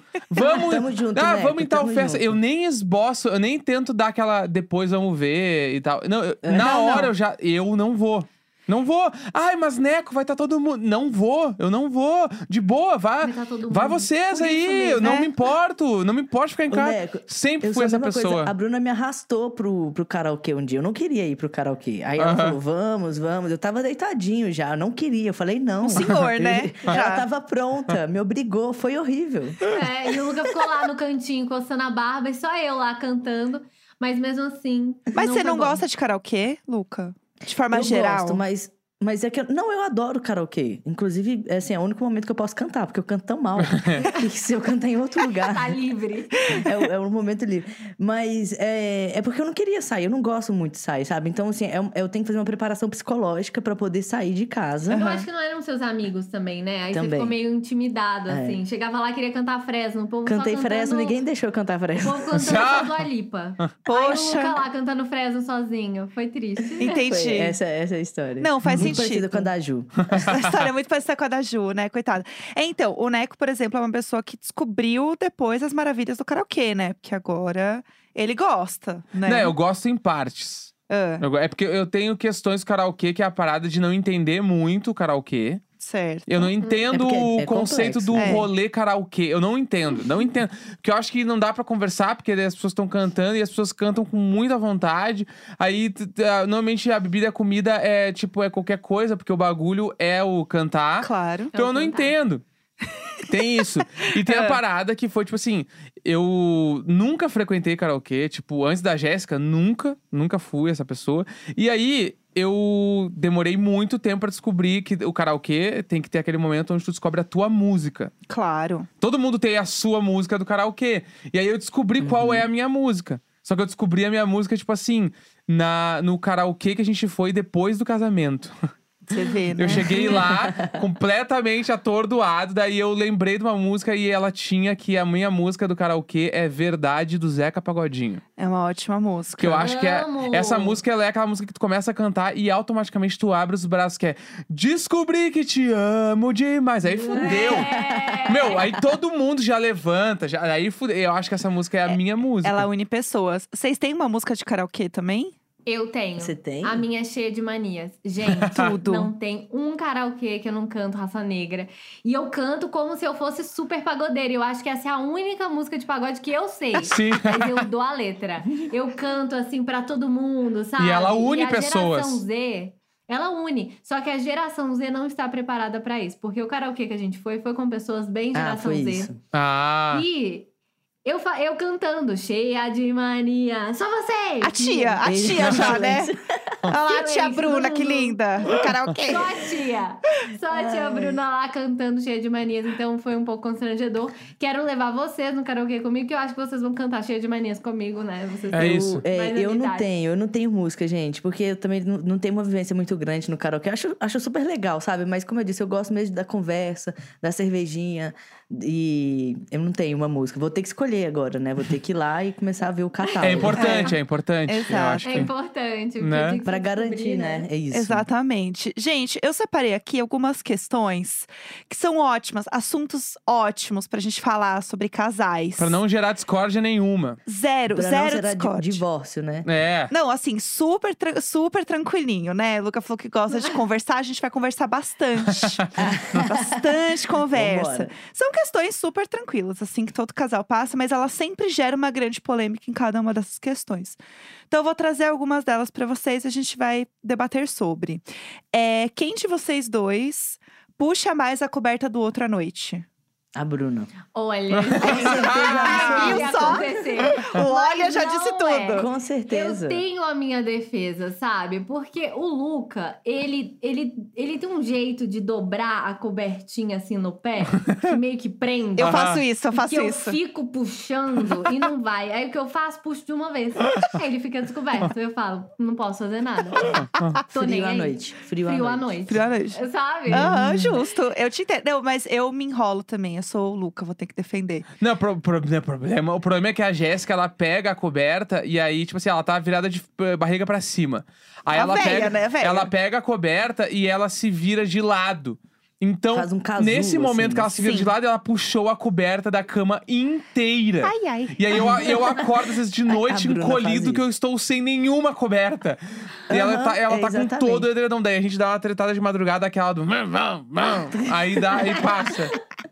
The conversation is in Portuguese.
Vamos. Tamo junto, ah, Neco, vamos em tal tamo festa. junto. Eu nem esboço, eu nem tento dar aquela depois vamos ver e tal. Não, eu- É. na Não, hora não. eu já. Eu não vou. Não vou. Ai, mas Neco, vai estar todo mundo. Não vou, eu não vou. De boa, vá. Ah, Vai tá todo mundo. Vai vocês Por aí, isso mesmo. eu não né? me importo, não me importo ficar em Ô, casa. Neco, Sempre Eu fui sou a essa mesma pessoa. Coisa. A Bruna me arrastou pro, pro karaokê um dia. Eu não queria ir pro karaokê. Aí ela Aham. falou: vamos, vamos. Eu tava deitadinho já, eu não queria. Eu falei, não. Um senhor, né? Já. Ela tava pronta, me obrigou, foi horrível. É, e o Luca ficou lá no cantinho coçando a barba e só eu lá cantando. Mas mesmo assim. Mas você foi não bom. gosta de karaokê, Luca? De forma eu geral. gosto, mas, mas é que. eu- não, eu adoro karaokê. Inclusive, é, assim, é o único momento que eu posso cantar, porque eu canto tão mal. que se eu cantar em outro Tá lugar, livre. é, o- é um momento livre. Mas é, é porque eu não queria sair, eu não gosto muito de sair, sabe? Então, assim, é um- eu tenho que fazer uma preparação psicológica pra poder sair de casa. Eu acho que não eram seus amigos também, né? Aí você Também. ficou meio intimidado, É. assim. Chegava lá, queria cantar Fresno. O povo só Cantei cantando- Fresno, ninguém deixou eu cantar O Fresno. povo cantando Já? só Dua Lipa. Aí o Luca Poxa, lá cantando Fresno sozinho. Foi triste. entendi. Foi, essa, essa é a história. Não, faz Muito sentido. parecida com a da Ju. Essa história é muito parecida com a da Ju, né? Coitada. É, Então, o Neco, por exemplo, é uma pessoa que descobriu depois as maravilhas do karaokê, né? Porque agora ele gosta, né? Não, eu gosto em partes. Ah, Eu go- É porque eu tenho questões com karaokê, que é a parada de não entender muito o karaokê. certo. Eu não entendo porque é- o é conceito complexo. do É. rolê karaokê. Eu não entendo, não entendo. Porque eu acho que não dá pra conversar, porque daí as pessoas estão cantando e as pessoas cantam com muita vontade. Aí, t- t- ah, normalmente, a bebida e a comida é tipo, é qualquer coisa, porque o bagulho é o cantar. Claro. Então eu não Então tá. É. entendo. Tem isso. E tem a parada que foi, tipo assim, eu nunca frequentei karaokê, tipo, antes da Jéssica, nunca, nunca fui essa pessoa. E aí, eu demorei muito tempo pra descobrir que o karaokê tem que ter aquele momento onde tu descobre a tua música. Claro. Todo mundo tem a sua música do karaokê. E aí eu descobri Uhum. qual é a minha música. Só que eu descobri a minha música, tipo assim, na, no karaokê que a gente foi depois do casamento. Você vê, né? Eu cheguei lá completamente atordoado, daí eu lembrei de uma música e ela tinha que a minha música do karaokê é Verdade do Zeca Pagodinho. É uma ótima música. Que eu acho que é, Amo! essa música ela é aquela música que tu começa a cantar e automaticamente tu abre os braços, que é Descobri que te amo demais. Aí fudeu. É. Meu, aí todo mundo já levanta, já, aí fudeu. Eu acho que essa música é a minha música. Ela une pessoas. Vocês têm uma música de karaokê também? Eu tenho. Você tem? A minha é cheia de manias. Gente, Tudo. não tem um karaokê que eu não canto raça negra. E eu canto como se eu fosse super pagodeira. Eu acho que essa é a única música de pagode que eu sei. Sim. Mas eu dou a letra. Eu canto assim pra todo mundo, sabe? E ela une a pessoas. Geração Z, ela une. Só que a geração Z não está preparada pra isso, porque o karaokê que a gente foi foi com pessoas bem Ah, geração foi Z. isso. Ah. E eu, fa- eu cantando, cheia de mania. Só vocês! A tia, a Beijo. tia já, né? Olha lá, a tia Silêncio, Bruna, não, que não. linda. No karaokê. Só a tia. Só a tia Bruna lá cantando cheia de manias. Então foi um pouco constrangedor. Quero levar vocês no karaokê comigo, que eu acho que vocês vão cantar cheia de manias comigo, né? Vocês É têm isso. É, mais eu não habilidade. tenho, eu não tenho música, gente, porque eu também não, não tenho uma vivência muito grande no karaokê. Eu Acho, acho super legal, sabe? Mas como eu disse, eu gosto mesmo da conversa, da cervejinha. E eu não tenho uma música. Vou ter que escolher agora, né? Vou ter que ir lá e começar a ver o catálogo. É importante, é, importante. Eu Exato. acho É que... importante. porque Né? tem que Pra se garantir, descobrir, né? É isso. Exatamente. Gente, eu separei aqui algumas questões que são ótimas, assuntos ótimos pra gente falar sobre casais. Pra não gerar discórdia nenhuma. Zero, Pra não zero gerar di- discórdia. divórcio, né? É. Não, assim, super, tra- super tranquilinho, né? Luca falou que gosta de conversar, a gente vai conversar bastante. bastante conversa. Vambora. São questões super tranquilas, assim, que todo casal passa, mas ela sempre gera uma grande polêmica em cada uma dessas questões. Então, eu vou trazer algumas delas pra vocês e a gente vai debater sobre. É, quem de vocês dois puxa mais a coberta do outro à noite? A Bruna. Olha, Ah, isso viu ia só? acontecer. O olha já não disse é. tudo. Com certeza. Eu tenho a minha defesa, sabe? Porque o Luca, ele, ele, ele tem um jeito de dobrar a cobertinha assim no pé, que meio que prende. Eu Eu Aham. faço isso, eu faço que isso. eu fico puxando e não vai. Aí o que eu faço, puxo de uma vez. Aí ele fica descoberto. Eu falo, não posso fazer nada. Tô nem Frio à aí. noite. Frio, Frio à noite. noite. Prioridade. Sabe? Aham, justo. Eu te entendo. Não, mas eu me enrolo também. Eu sou o Luca, vou ter que defender. Não, pro, pro- não é problema. O problema é que a Jéssica, ela pega a coberta e aí, tipo assim, ela tá virada de eh, barriga pra cima. Aí A ela véia, pega, né? A véia. ela pega a coberta e ela se vira de lado. Então, Faz um casulo, nesse momento assim, que ela né? se vira de Sim. lado, ela puxou a coberta da cama inteira. Ai, ai. E aí eu, eu acordo às vezes de noite A Bruna faz encolhido isso. que eu estou sem nenhuma coberta. E ela Aham, tá, ela é tá com exatamente. todo o edredom. Daí a gente dá uma tretada de madrugada, aquela do... "Mam, mam, mam". Aí dá, aí passa.